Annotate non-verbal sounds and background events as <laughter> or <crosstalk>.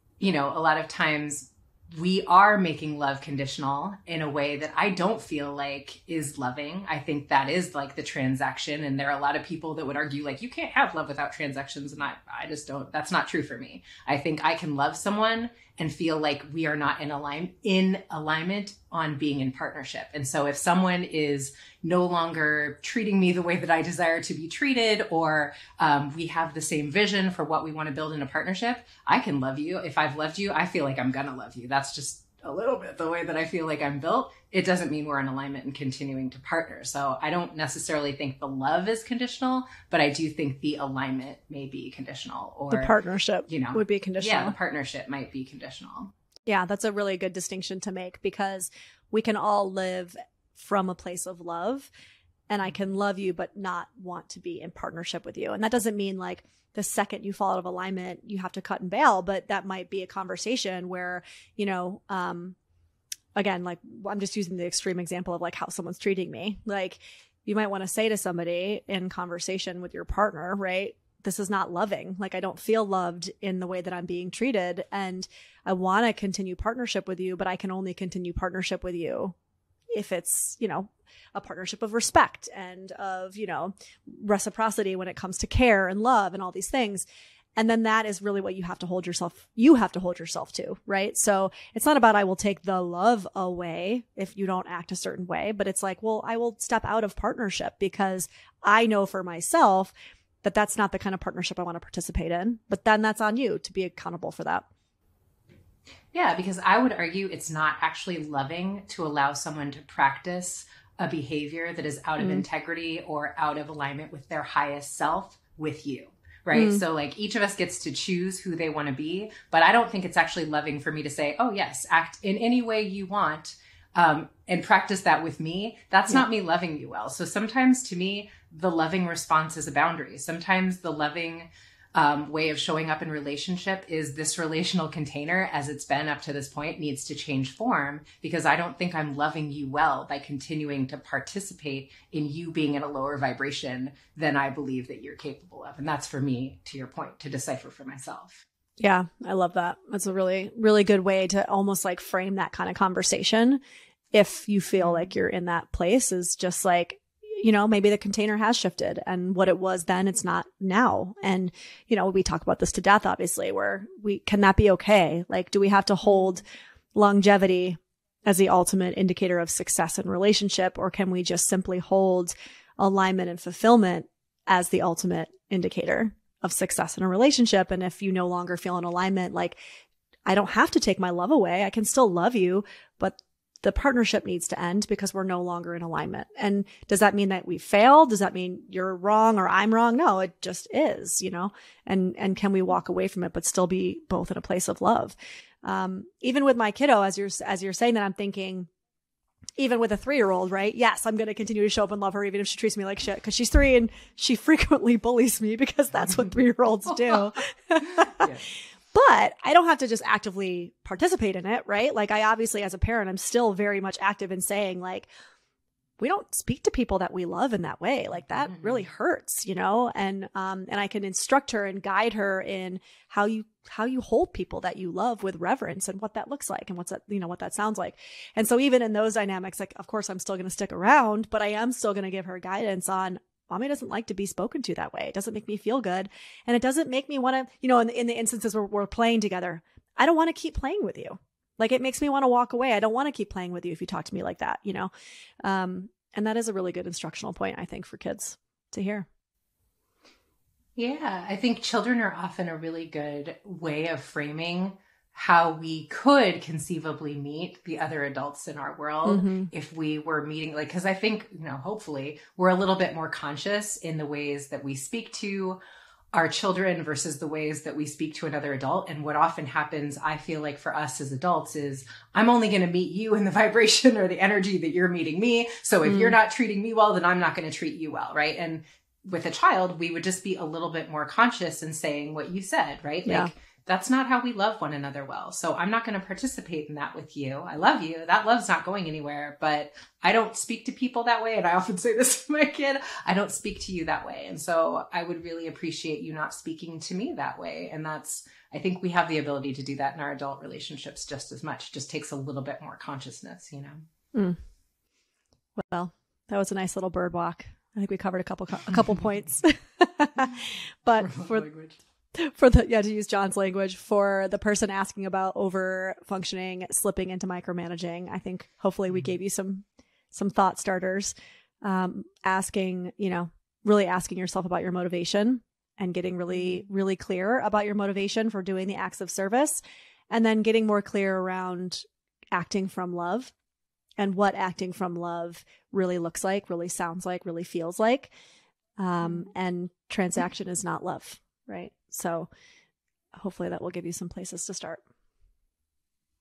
you know, a lot of times we are making love conditional in a way that I don't feel like is loving. I think that is like the transaction. And there are a lot of people that would argue, like, you can't have love without transactions. And I, I just don't, that's not true for me. I think I can love someone and feel like we are not in align in alignment on being in partnership. And so if someone is no longer treating me the way that I desire to be treated, or um, we have the same vision for what we want to build in a partnership, I can love you. If I've loved you, I feel like I'm gonna love you. That's just a little bit the way that I feel like I'm built. It doesn't mean we're in alignment and continuing to partner. So I don't necessarily think the love is conditional, but I do think the alignment may be conditional or The partnership, you know, would be conditional. yeah, the partnership might be conditional. Yeah, that's a really good distinction to make because we can all live from a place of love and I can love you but not want to be in partnership with you. And that doesn't mean like the second you fall out of alignment, you have to cut and bail, but that might be a conversation where, you know, um again, like I'm just using the extreme example of like how someone's treating me. Like you might want to say to somebody in conversation with your partner, right? This is not loving. Like I don't feel loved in the way that I'm being treated and I want to continue partnership with you, but I can only continue partnership with you if it's, you know, a partnership of respect and of, you know, reciprocity when it comes to care and love and all these things. And then that is really what you have to hold yourself, you have to hold yourself to, right? So it's not about I will take the love away if you don't act a certain way, but it's like, well, I will step out of partnership because I know for myself that that's not the kind of partnership I want to participate in. But then that's on you to be accountable for that. Yeah, because I would argue it's not actually loving to allow someone to practice a behavior that is out of Mhm. integrity or out of alignment with their highest self with you. Right. Mm. So, like, each of us gets to choose who they want to be. But I don't think it's actually loving for me to say, oh, yes, act in any way you want. um, and practice that with me, that's yeah. not me loving you well. So sometimes to me, the loving response is a boundary. Sometimes the loving um, way of showing up in relationship is this relational container as it's been up to this point needs to change form because I don't think I'm loving you well by continuing to participate in you being in a lower vibration than I believe that you're capable of. And that's for me, to your point, to decipher for myself. Yeah, I love that. That's a really, really good way to almost like frame that kind of conversation. If you feel like you're in that place, is just like, you know, maybe the container has shifted and what it was then, it's not now. And, you know, we talk about this to death, obviously, where we, can that be okay? Like, do we have to hold longevity as the ultimate indicator of success in relationship? Or can we just simply hold alignment and fulfillment as the ultimate indicator of success in a relationship? And if you no longer feel in alignment, like, I don't have to take my love away. I can still love you, but the partnership needs to end because we're no longer in alignment. And does that mean that we failed? Does that mean you're wrong or I'm wrong? No, it just is, you know, and, and can we walk away from it, but still be both in a place of love? Um, even with my kiddo, as you're, as you're saying that, I'm thinking, even with a three year old, right? Yes, I'm going to continue to show up and love her, even if she treats me like shit, because she's three and she <laughs> frequently bullies me because that's what <laughs> three year olds do. But I don't have to just actively participate in it, right? Like I obviously as a parent, I'm still very much active in saying like, we don't speak to people that we love in that way. Like that mm-hmm. really hurts, you know? And, um, and I can instruct her and guide her in how you, how you hold people that you love with reverence and what that looks like and what's that, you know, what that sounds like. And so even in those dynamics, like, of course, I'm still going to stick around, but I am still going to give her guidance on mommy doesn't like to be spoken to that way. It doesn't make me feel good. And it doesn't make me want to, you know, in, in the instances where we're playing together, I don't want to keep playing with you. Like it makes me want to walk away. I don't want to keep playing with you if you talk to me like that, you know? Um, and that is a really good instructional point, I think, for kids to hear. Yeah, I think children are often a really good way of framing how we could conceivably meet the other adults in our world mm-hmm. if we were meeting like because i think you know hopefully we're a little bit more conscious in the ways that we speak to our children versus the ways that we speak to another adult and what often happens i feel like for us as adults is i'm only going to meet you in the <laughs> vibration or the energy that you're meeting me so if mm. you're not treating me well then i'm not going to treat you well right and with a child we would just be a little bit more conscious in saying what you said right yeah. like that's not how we love one another well. So I'm not going to participate in that with you. I love you. That love's not going anywhere, but I don't speak to people that way. And I <laughs> often say this to my kid I don't speak to you that way. And so I would really appreciate you not speaking to me that way. And that's, I think we have the ability to do that in our adult relationships just as much. It just takes a little bit more consciousness, you know? Mm. Well, that was a nice little bird walk. I think we covered a couple a couple points. <laughs> but for language <laughs> for the yeah to use john's language for the person asking about over functioning slipping into micromanaging i think hopefully we mm-hmm. gave you some some thought starters um, asking you know really asking yourself about your motivation and getting really mm-hmm. really clear about your motivation for doing the acts of service and then getting more clear around acting from love and what acting from love really looks like really sounds like really feels like um, mm-hmm. and transaction is not love right so hopefully that will give you some places to start.